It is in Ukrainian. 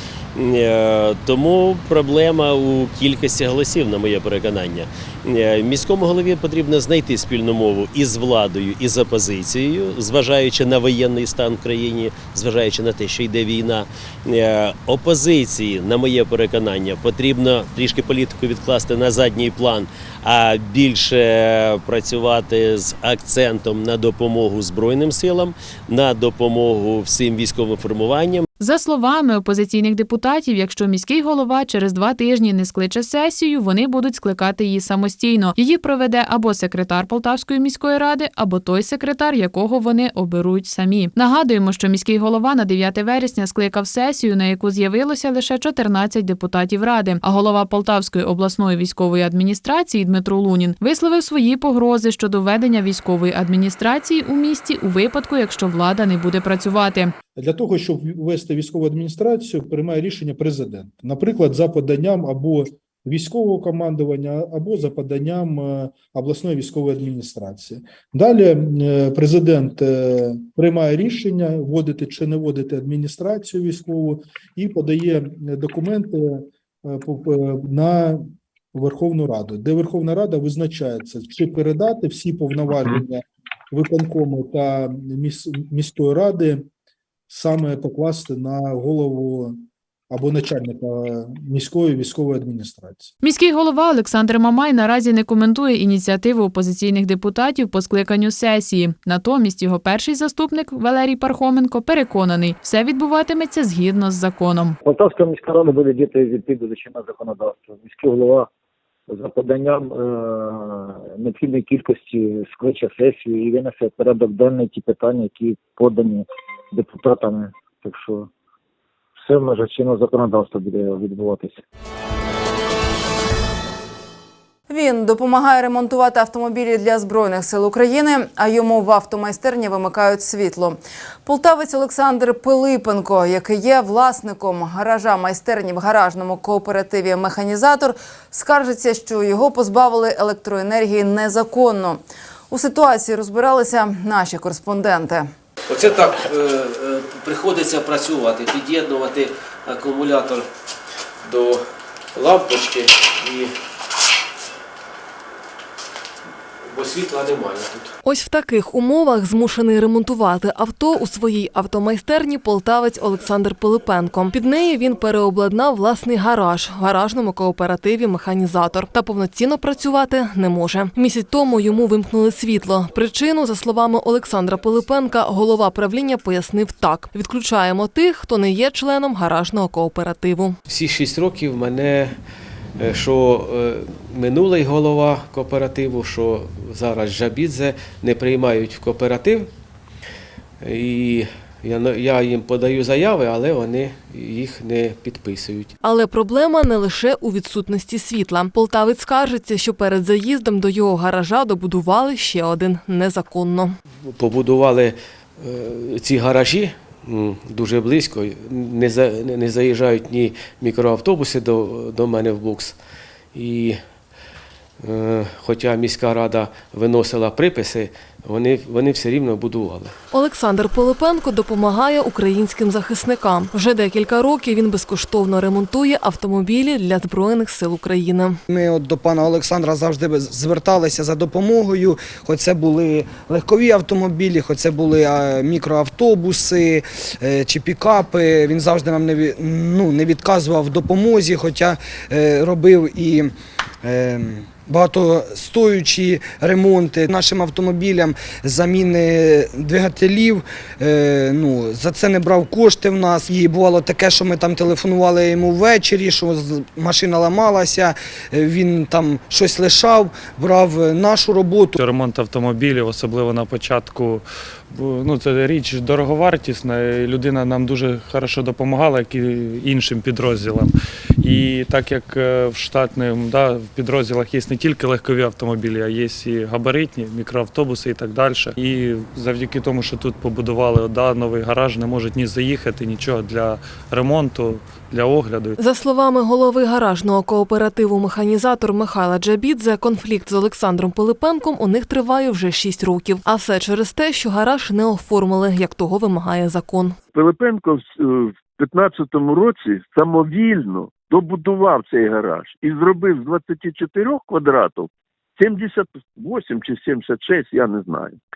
Е, Тому проблема у кількості голосів, на моє переконання. Е, Міському голові потрібно знайти спільну мову із владою, і з опозицією, зважаючи на воєнний стан в країні, зважаючи на те, що йде війна. Е, Опозиції, на моє переконання, потрібно трішки політику відкласти на задній план, а більше працювати з акцентом на допомогу Збройним силам, на допомогу всім військовим формуванням. За словами опозиційних депутатів, якщо міський голова через два тижні не скличе сесію, вони будуть скликати її самостійно. Її проведе або секретар Полтавської міської ради, або той секретар, якого вони оберуть самі. Нагадуємо, що міський голова на 9 вересня скликав сесію, на яку з'явилося лише 14 депутатів ради. А голова Полтавської обласної військової адміністрації Дмитро Лунін висловив свої погрози щодо введення військової адміністрації у місті у випадку, якщо влада не буде працювати. Для того, щоб ввести військову адміністрацію, приймає рішення президент. Наприклад, за поданням або військового командування, або за поданням е, обласної військової адміністрації. Далі е, президент е, приймає рішення вводити чи не вводити адміністрацію військову і подає документи на Верховну Раду, де Верховна Рада визначається, чи передати всі повноваження виконкому та міс, міської ради саме покласти на голову або начальника міської військової адміністрації. Міський голова Олександр Мамай наразі не коментує ініціативу опозиційних депутатів по скликанню сесії. Натомість його перший заступник Валерій Пархоменко переконаний, все відбуватиметься згідно з законом. Полтавська міська рада буде діяти відповідно до чинного законодавства. Міський голова за поданням е, необхідної кількості скличе сесію і винесе порядок денний ті питання, які подані депутатами. Так що все в межах чинного законодавства буде відбуватися. Він допомагає ремонтувати автомобілі для збройних сил України, а йому в автомайстерні вимикають світло. Полтавець Олександр Пилипенко, який є власником гаража майстерні в гаражному кооперативі Механізатор, скаржиться, що його позбавили електроенергії незаконно. У ситуації розбиралися наші кореспонденти. Оце так е, е, приходиться працювати, під'єднувати акумулятор до лампочки і бо світла немає тут. Ось в таких умовах змушений ремонтувати авто у своїй автомайстерні полтавець Олександр Пилипенко. Під нею він переобладнав власний гараж в гаражному кооперативі Механізатор та повноцінно працювати не може. Місяць тому йому вимкнули світло. Причину, за словами Олександра Пилипенка, голова правління пояснив так: відключаємо тих, хто не є членом гаражного кооперативу. Всі шість років мене, що е, минулий голова кооперативу, що зараз Жабідзе, не приймають в кооператив. І я, їм подаю заяви, але вони їх не підписують. Але проблема не лише у відсутності світла. Полтавець скаржиться, що перед заїздом до його гаража добудували ще один незаконно. побудували е, ці гаражі дуже близько. Не, за, не заїжджають ні мікроавтобуси до, до мене в букс. І е, хоча міська рада виносила приписи, вони, вони все рівно будували. Олександр Пилипенко допомагає українським захисникам. Вже декілька років він безкоштовно ремонтує автомобілі для збройних сил України. Ми от до пана Олександра завжди зверталися за допомогою. Хоч це були легкові автомобілі, хоч це були е, мікроавтобуси е, чи пікапи. Він завжди нам не, ну, не відказував в допомозі, хоча е, робив і. Багатостоючі ремонти нашим автомобілям, заміни двигателів. Е, ну, за це не брав кошти в нас. І бувало таке, що ми там телефонували йому ввечері, що машина ламалася, е, він там щось лишав, брав е, нашу роботу. Ремонт автомобілів, особливо на початку, ну, це річ дороговартісна. Людина нам дуже хорошо допомагала, як і іншим підрозділам. І так як е, в штатних да, в підрозділах є не тільки легкові автомобілі, а є і габаритні, мікроавтобуси і так далі. І завдяки тому, що тут побудували да, новий гараж, не можуть ні заїхати, нічого для ремонту, для огляду. За словами голови гаражного кооперативу механізатор Михайла Джабідзе, конфлікт з Олександром Пилипенком у них триває вже 6 років. А все через те, що гараж не оформили, як того вимагає закон. Пилипенко в е, в 15-му році самовільно добудував цей гараж і зробив з 24 квадратів 78 чи 76, я не знаю.